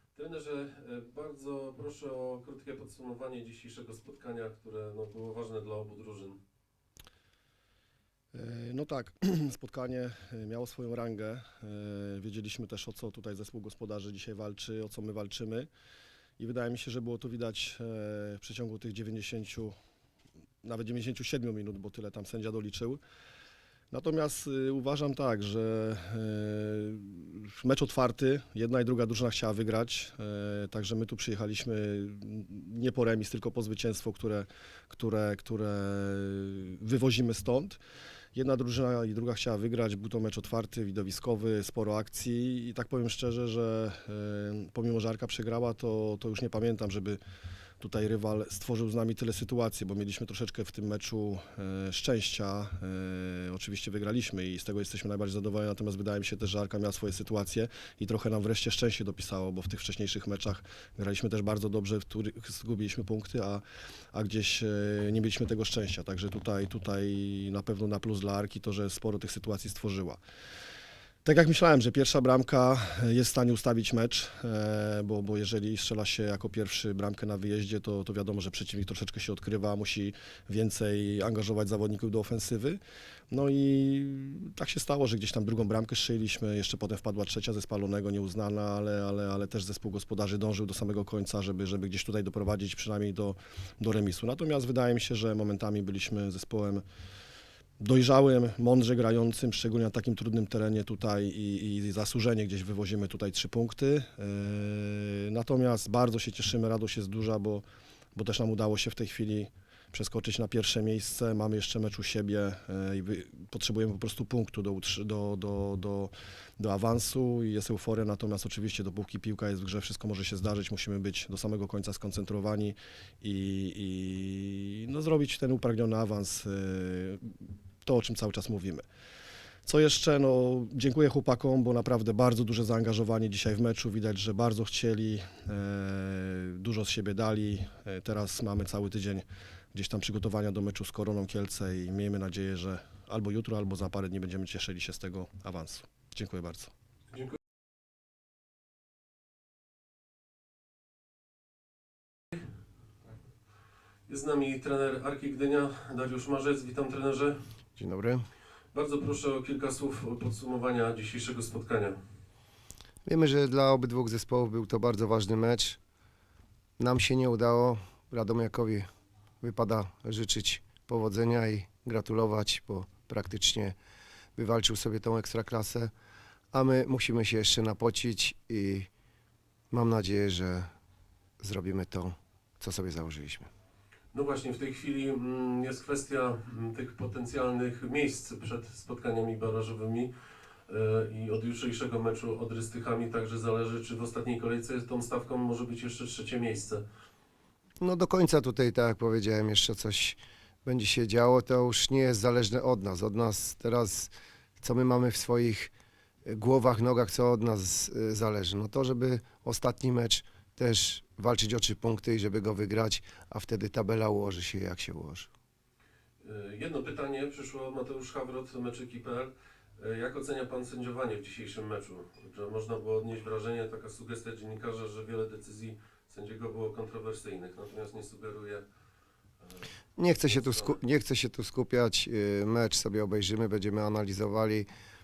Trenerze, e, bardzo proszę o krótkie podsumowanie dzisiejszego spotkania, które no, było ważne dla obu drużyn. E, No tak, spotkanie e, miało swoją rangę. Wiedzieliśmy też o co tutaj zespół gospodarzy dzisiaj walczy, o co my walczymy. I wydaje mi się, że było to widać w przeciągu tych 90, nawet 97 minut, bo tyle tam sędzia doliczył. Natomiast uważam tak, że mecz otwarty, jedna i druga drużyna chciała wygrać, e, także my tu przyjechaliśmy nie po remis, tylko po zwycięstwo, które, które, które wywozimy stąd. Jedna drużyna i druga chciała wygrać, był to mecz otwarty, widowiskowy, sporo akcji i tak powiem szczerze, że e, pomimo, że Arka przegrała, to, to już nie pamiętam, żeby tutaj rywal stworzył z nami tyle sytuacji, bo mieliśmy troszeczkę w tym meczu e, szczęścia. E, oczywiście wygraliśmy i z tego jesteśmy najbardziej zadowoleni, natomiast wydaje mi się też, że Arka miała swoje sytuacje i trochę nam wreszcie szczęście dopisało, bo w tych wcześniejszych meczach graliśmy też bardzo dobrze, w których zgubiliśmy punkty, a, a gdzieś e, nie mieliśmy tego szczęścia. Także tutaj, tutaj na pewno na plus dla Arki to, że sporo tych sytuacji stworzyła. Tak jak myślałem, że pierwsza bramka jest w stanie ustawić mecz, e, bo, bo jeżeli strzela się jako pierwszy bramkę na wyjeździe, to, to wiadomo, że przeciwnik troszeczkę się odkrywa, musi więcej angażować zawodników do ofensywy. No i tak się stało, że gdzieś tam drugą bramkę strzeliliśmy, jeszcze potem wpadła trzecia ze spalonego, nieuznana, ale, ale, ale też zespół gospodarzy dążył do samego końca, żeby, żeby gdzieś tutaj doprowadzić przynajmniej do, do remisu. Natomiast wydaje mi się, że momentami byliśmy zespołem dojrzałym, mądrze grającym, szczególnie na takim trudnym terenie tutaj i, i zasłużenie gdzieś wywozimy tutaj trzy punkty. Yy, Natomiast bardzo się cieszymy, radość jest duża, bo, bo też nam udało się w tej chwili przeskoczyć na pierwsze miejsce. Mamy jeszcze mecz u siebie yy, i potrzebujemy po prostu punktu do, do, do, do, do awansu i jest euforia, natomiast oczywiście dopóki piłka jest w grze, wszystko może się zdarzyć, musimy być do samego końca skoncentrowani i, i no, zrobić ten upragniony awans, yy, to o czym cały czas mówimy. Co jeszcze? No, dziękuję chłopakom, bo naprawdę bardzo duże zaangażowanie dzisiaj w meczu. Widać, że bardzo chcieli, e, dużo z siebie dali. E, teraz mamy cały tydzień gdzieś tam przygotowania do meczu z Koroną Kielce i miejmy nadzieję, że albo jutro, albo za parę dni będziemy cieszyli się z tego awansu. Dziękuję bardzo. Dziękuję. Jest z nami trener Arki Gdynia, Dariusz Marzec. Witam trenerze. Dzień dobry. Bardzo proszę o kilka słów podsumowania dzisiejszego spotkania. Wiemy, że dla obydwu zespołów był to bardzo ważny mecz. Nam się nie udało. Radomiakowi wypada życzyć powodzenia i gratulować, bo praktycznie wywalczył sobie tą ekstraklasę. A my musimy się jeszcze napocić i mam nadzieję, że zrobimy to, co sobie założyliśmy. No właśnie, w tej chwili mm, jest kwestia mm, tych potencjalnych miejsc przed spotkaniami barażowymi e, i od jutrzejszego meczu od Rystychami także zależy, czy w ostatniej kolejce tą stawką może być jeszcze trzecie miejsce. No do końca tutaj, tak jak powiedziałem, jeszcze coś będzie się działo. To już nie jest zależne od nas. Od nas teraz, co my mamy w swoich e, głowach, nogach, co od nas e, zależy. No to, żeby ostatni mecz też walczyć o trzy punkty i żeby go wygrać, a wtedy tabela ułoży się jak się ułoży. E, Jedno pytanie przyszło Mateusz Hawrot, meczyki.pl. E, Jak ocenia Pan sędziowanie w dzisiejszym meczu? Że można było odnieść wrażenie, taka sugestia dziennikarza, że wiele decyzji sędziego było kontrowersyjnych, natomiast nie sugeruje. e, Nie chcę się tu, nie chcę się tu skupiać. Mecz sobie obejrzymy, będziemy analizowali.